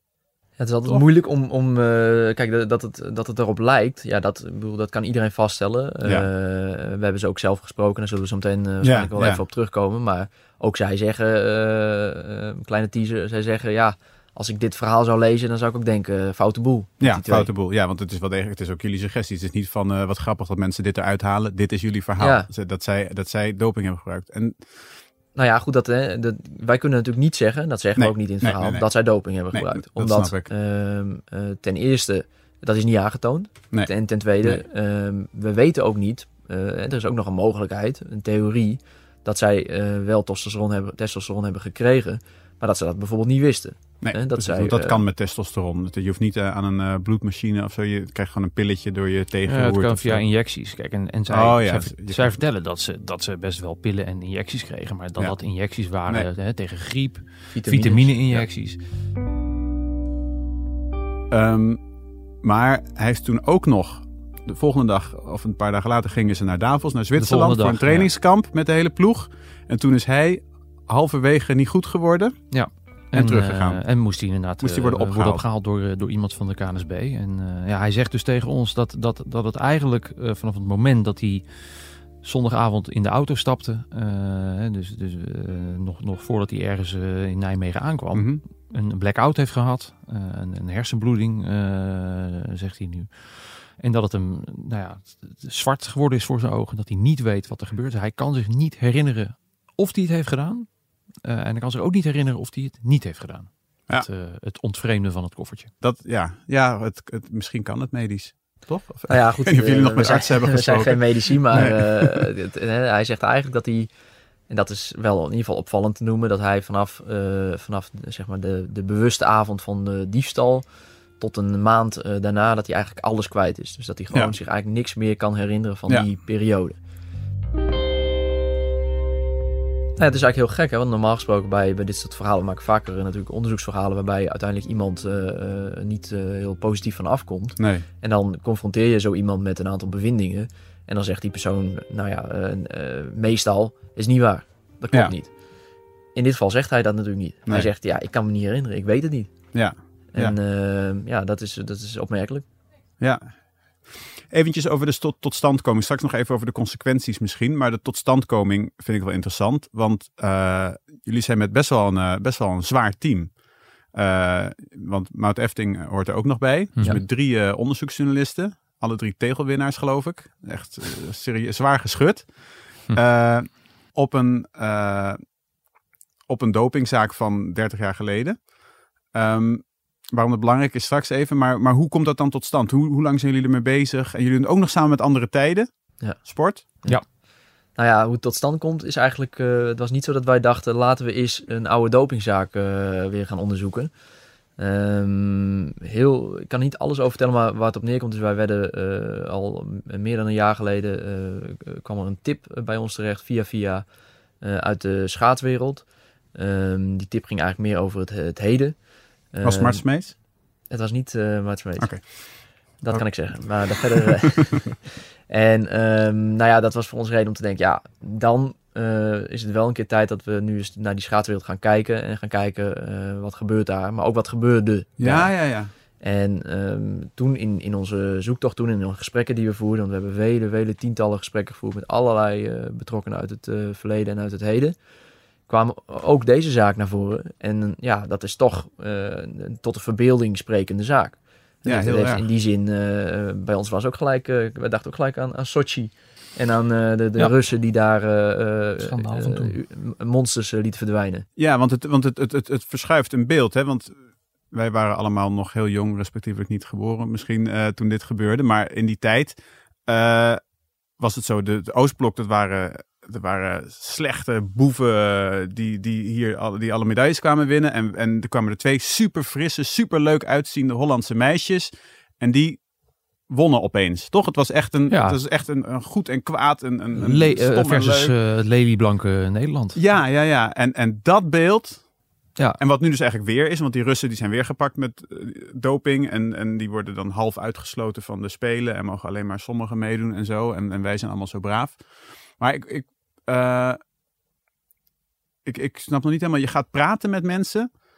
Het is altijd Toch? moeilijk om, om eh, kijk, dat- het, dat het erop lijkt. Ja, dat, bedoel, dat kan iedereen vaststellen. Eh, we hebben ze ook zelf gesproken. Daar zullen we zo meteen eh, waarschijnlijk wel even op terugkomen. Maar ook zij zeggen, kleine teaser, zij zeggen, ja, als ik dit verhaal zou lezen, dan zou ik ook denken, eh, foute boel. Ja, foute boel. Ja, want het is wel degelijk. Het is ook jullie suggestie. Het is niet van eh, wat grappig dat mensen dit eruit halen. Dit is jullie verhaal. Ja. Dat, zij, dat zij doping hebben gebruikt. En Nou ja, goed, dat, hè, dat, wij kunnen natuurlijk niet zeggen, dat zeggen Nee, we ook niet in het nee, verhaal, nee, dat zij doping hebben gebruikt. dat Omdat ehm, eh, ten eerste, dat is niet aangetoond. En ten tweede, ehm, we weten ook niet, eh, er is ook nog een mogelijkheid, een theorie, dat zij eh, wel testosteron hebben, testosteron hebben gekregen, maar dat ze dat bijvoorbeeld niet wisten. Nee, dat precies, zij, want dat eh, kan met testosteron. Je hoeft niet eh, aan een eh, bloedmachine of zo. Je krijgt gewoon een pilletje door je Ja, tegengeroerd. het kan of via zo. injecties. Kijk, en, en zij, Oh ja, zij, dus zij vertellen dat ze, dat ze best wel pillen en injecties kregen. Maar dat Ja. dat injecties waren hè, tegen griep, vitamine-injecties. Ehm, maar hij is toen ook nog. De volgende dag, of een paar dagen later, gingen ze naar Davos, naar Zwitserland. voor een trainingskamp met de hele ploeg. En toen is hij halverwege niet goed geworden. En teruggegaan. eh, en moest hij inderdaad Moest hij eh, worden opgehaald. door, eh, door iemand van de KNSB. En ja, hij zegt dus tegen ons dat, dat, dat het eigenlijk vanaf het moment dat hij zondagavond in de auto stapte, dus, dus nog, nog voordat hij ergens in Nijmegen aankwam, Mhm. een blackout heeft gehad, eh, een, een hersenbloeding, zegt hij nu. En dat het hem nou ja, zwart geworden is voor zijn ogen, dat hij niet weet wat er gebeurt. Hij kan zich niet herinneren of hij het heeft gedaan. Eh, en hij kan zich ook niet herinneren of hij het niet heeft gedaan. Ja. Het, eh, het ontvreemden van het koffertje. Dat, ja, ja het, het, misschien kan het medisch. Toch? Of- Nou ja, goed. Ik of jullie eh, nog met artsen hebben We zijn gesproken. geen medici, maar Nee. het- hij zegt eigenlijk dat hij, en dat is wel in ieder geval opvallend te noemen, dat hij vanaf, eh, vanaf zeg maar de, de bewuste avond van de diefstal tot een maand eh, daarna, dat hij eigenlijk alles kwijt is. Dus dat hij gewoon Ja. zich eigenlijk niks meer kan herinneren van Ja. die periode. Nou, het is eigenlijk heel gek, hè? want normaal gesproken bij, bij dit soort verhalen we maken vaker eh, natuurlijk onderzoeksverhalen waarbij uiteindelijk iemand eh, eh, niet heel positief van afkomt. Nee. En dan confronteer je zo iemand met een aantal bevindingen. En dan zegt die persoon, nou ja, meestal is niet waar. Dat klopt Ja. niet. In dit geval zegt hij dat natuurlijk niet. Nee. Hij zegt, ja, ik kan me niet herinneren. Ik weet het niet. Ja, En ja, ja dat, is, dat is opmerkelijk. ja. Eventjes over de tot, totstandkoming. Straks nog even over de consequenties misschien. Maar de totstandkoming vind ik wel interessant. Want eh, jullie zijn met best wel een, eh, best wel een zwaar team. Eh, want Mout Efting hoort er ook nog bij. Dus Ja. met drie onderzoeksjournalisten. Alle drie tegelwinnaars geloof ik. Echt serieus, zwaar geschud. Hm. Op, een, op een dopingzaak van 30 jaar geleden. Ehm, waarom het belangrijk is straks even. Maar, maar hoe komt dat dan tot stand? Hoe, hoe lang zijn jullie ermee bezig? En jullie doen het ook nog samen met andere tijden? Ja. Sport? Nou ja, hoe het tot stand komt is eigenlijk... eh, het was niet zo dat wij dachten, laten we eens een oude dopingzaak eh, weer gaan onderzoeken. Ehm, heel, ik kan niet alles over vertellen, maar waar het op neerkomt is... wij werden eh, al meer dan een jaar geleden... kwam er een tip bij ons terecht via via uit de schaatswereld. Ehm, die tip ging eigenlijk meer over het, het heden. Was Ehm, Mart Smeets? Het was niet uh, Mart Smeets. Oké. Dat Oh. kan ik zeggen. Maar dat verder... eh, en ehm, nou ja, dat was voor ons reden om te denken... Ja, dan eh, is het wel een keer tijd dat we nu eens naar die schaatswereld gaan kijken. En gaan kijken eh, wat gebeurt daar. Maar ook wat gebeurde Ja, daar. ja, ja. En ehm, toen in, in onze zoektocht, toen in de gesprekken die we voerden... want we hebben vele, vele tientallen gesprekken gevoerd... met allerlei eh, betrokkenen uit het eh, verleden en uit het heden... kwamen ook deze zaak naar voren. En ja, dat is toch eh, een tot de verbeelding sprekende zaak. Ja, heel erg. In die zin, eh, bij ons was ook gelijk... eh wij dachten ook gelijk aan, aan Sochi... En aan eh, de, de Ja. Russen die daar monsters lieten verdwijnen. Ja, want het, want het, het, het, het verschuift een beeld. Hè? Want wij waren allemaal nog heel jong, respectievelijk niet geboren misschien eh, toen dit gebeurde. Maar in die tijd eh, was het zo, de, de Oostblok, dat waren, dat waren slechte boeven eh, die, die hier alle, die alle medailles kwamen winnen. En, en er kwamen er twee super frisse, super leuk uitziende Hollandse meisjes. En die wonnen opeens, toch? Het was echt een, Ja. het was echt een, een goed en kwaad, een, een, een Le- en versus eh, lelieblanke Nederland. Ja, ja, ja. En, en dat beeld. Ja. En wat nu dus eigenlijk weer is, want die Russen die zijn weer gepakt met doping. En, en die worden dan half uitgesloten van de Spelen. En mogen alleen maar sommigen meedoen en zo. En, en wij zijn allemaal zo braaf. Maar ik, ik, eh, ik, ik snap nog niet helemaal. Je gaat praten met mensen.